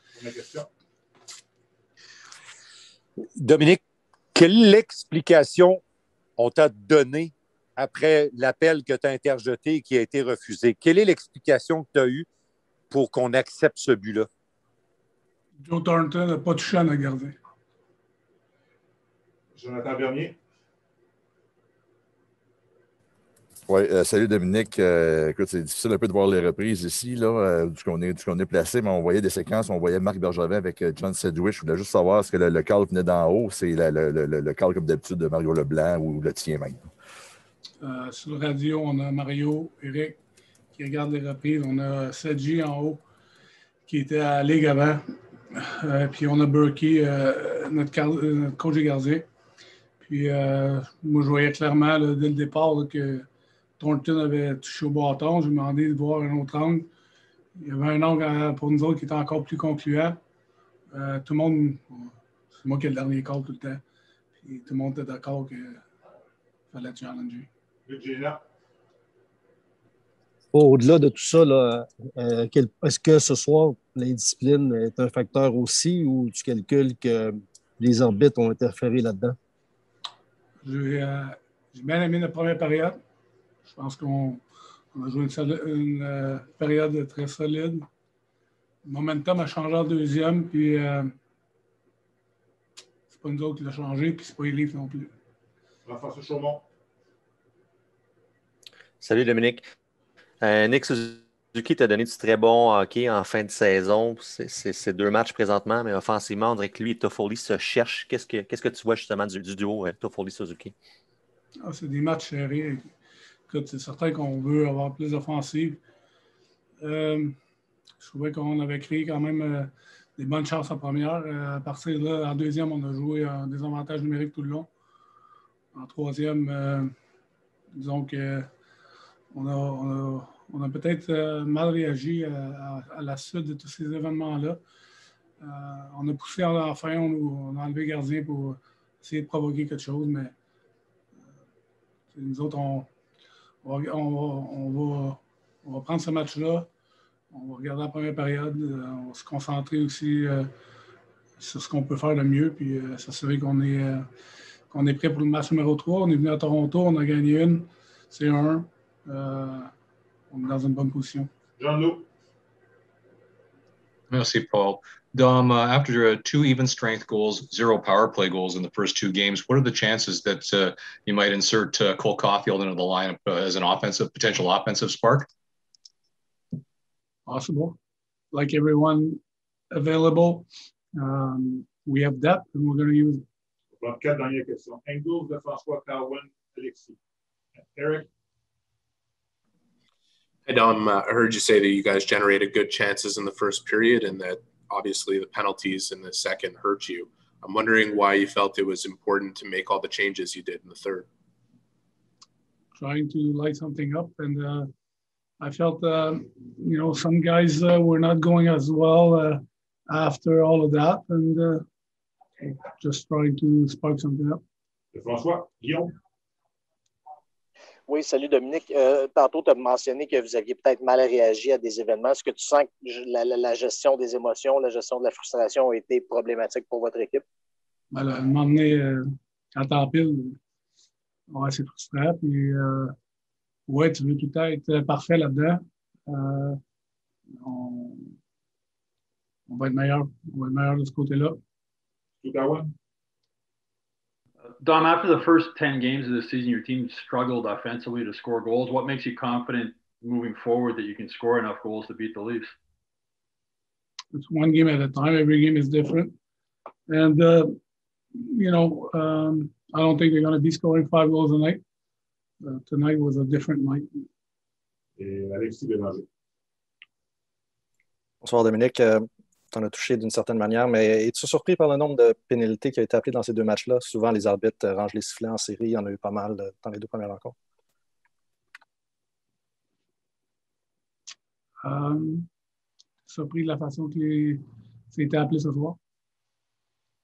pour ma question. Dominique, quelle explication on t'a donnée après l'appel que tu as interjeté et qui a été refusé? Quelle est l'explication que tu as eue pour qu'on accepte ce but-là? Joe Thornton n'a pas touché à gardien. Jonathan Bernier. Oui, euh, salut Dominique. Euh, écoute, c'est difficile un peu de voir les reprises ici, là, euh, du qu'on est, est, placé, mais on voyait des séquences, on voyait Marc Bergevin avec John Sedgwick. Je voulais juste savoir est-ce que le, le call venait d'en haut, c'est le, le, le, call comme d'habitude de Mario Leblanc ou le tien même. sur le radio, on a Mario, Eric qui regarde les reprises. On a Sedji en haut qui était à Ligue avant. puis on a Berkey, notre, coach de gardien. Puis moi, je voyais clairement dès le départ que Thornton avait touché au bâton. J'ai demandé de voir un autre angle. Il y avait un angle euh, pour nous autres qui était encore plus concluant. Euh, tout le monde, c'est moi qui ai le dernier call tout le temps. Puis tout le monde était d'accord qu'il fallait challenger. Au-delà de tout ça, euh, est-ce que ce soir, l'indiscipline est un facteur aussi ou tu calcules que les orbites ont interféré là-dedans? J'ai bien aimé la première période. Je pense qu'on a joué une, euh, période très solide. Le momentum a changé en deuxième, puis euh, c'est pas nous autres qui l'a changé, puis c'est pas Elif non plus. Chaumont. Salut Dominique. Euh, Nick Suzuki t'a donné du très bon hockey en fin de saison. C'est deux matchs présentement, mais offensivement, on dirait que lui et Toffoli se cherchent. Qu'est-ce que, que tu vois justement du, duo Toffoli-Suzuki? Ah, c'est des matchs serrés c'est certain qu'on veut avoir plus d'offensive. Euh, je trouvais qu'on avait créé quand même euh, des bonnes chances en première. Euh, à partir de là, en deuxième, on a joué en désavantage numérique tout le long. En troisième, disons que on a, peut-être mal réagi à, la suite de tous ces événements-là. on a poussé à la fin, on, a enlevé le gardien pour essayer de provoquer quelque chose, mais nous autres, on, on va, prendre ce match-là. On va regarder la première période. Euh, on va se concentrer aussi euh, sur ce qu'on peut faire de mieux, puis euh, s'assurer qu'on est, qu'on est prêt pour le match numéro 3. On est venu à Toronto, on a gagné une. C'est un. on est dans une bonne position. Jean-Loup. Merci, Paul. Dom, uh, after uh, two even strength goals, zero power play goals in the first two games, what are the chances that uh, you might insert uh, Cole Caulfield into the lineup uh, as an offensive potential offensive spark? Possible. Like everyone available, um, we have depth, and we're going to use. Quatre dernières questions. Angles de François Carwin, Alexis. Eric. Hey Dom, uh, I heard you say that you guys generated good chances in the first period and that obviously the penalties in the second hurt you. I'm wondering why you felt it was important to make all the changes you did in the third. Trying to light something up, and uh, I felt, uh, you know, some guys uh, were not going as well uh, after all of that, and uh, just trying to spark something up. François, Guillaume. Oui, salut Dominique. Euh, tantôt, tu as mentionné que vous aviez peut-être mal réagi à des événements. Est-ce que tu sens que la, gestion des émotions, la gestion de la frustration a été problématique pour votre équipe? Ben, à un moment donné, euh, quand t'en pile, ouais, c'est frustrant. Puis, euh, ouais, tu veux tout être parfait là-dedans. Euh, on, va être meilleur. On va être meilleur de ce côté-là. Dom, after the first 10 games of the season, your team struggled offensively to score goals. What makes you confident moving forward that you can score enough goals to beat the Leafs? It's one game at a time. Every game is different. And, uh, you know, um, I don't think they're going to be scoring five goals a night. Uh, tonight was a different night. Bonsoir Dominique. en as touché d'une certaine manière, mais es-tu surpris par le nombre de pénalités qui a été appelées dans ces deux matchs-là? Souvent, les arbitres euh, rangent les sifflets en série. Il y en a eu pas mal euh, dans les deux premières rencontres. Euh, surpris de la façon que les... c'était appelé ce soir.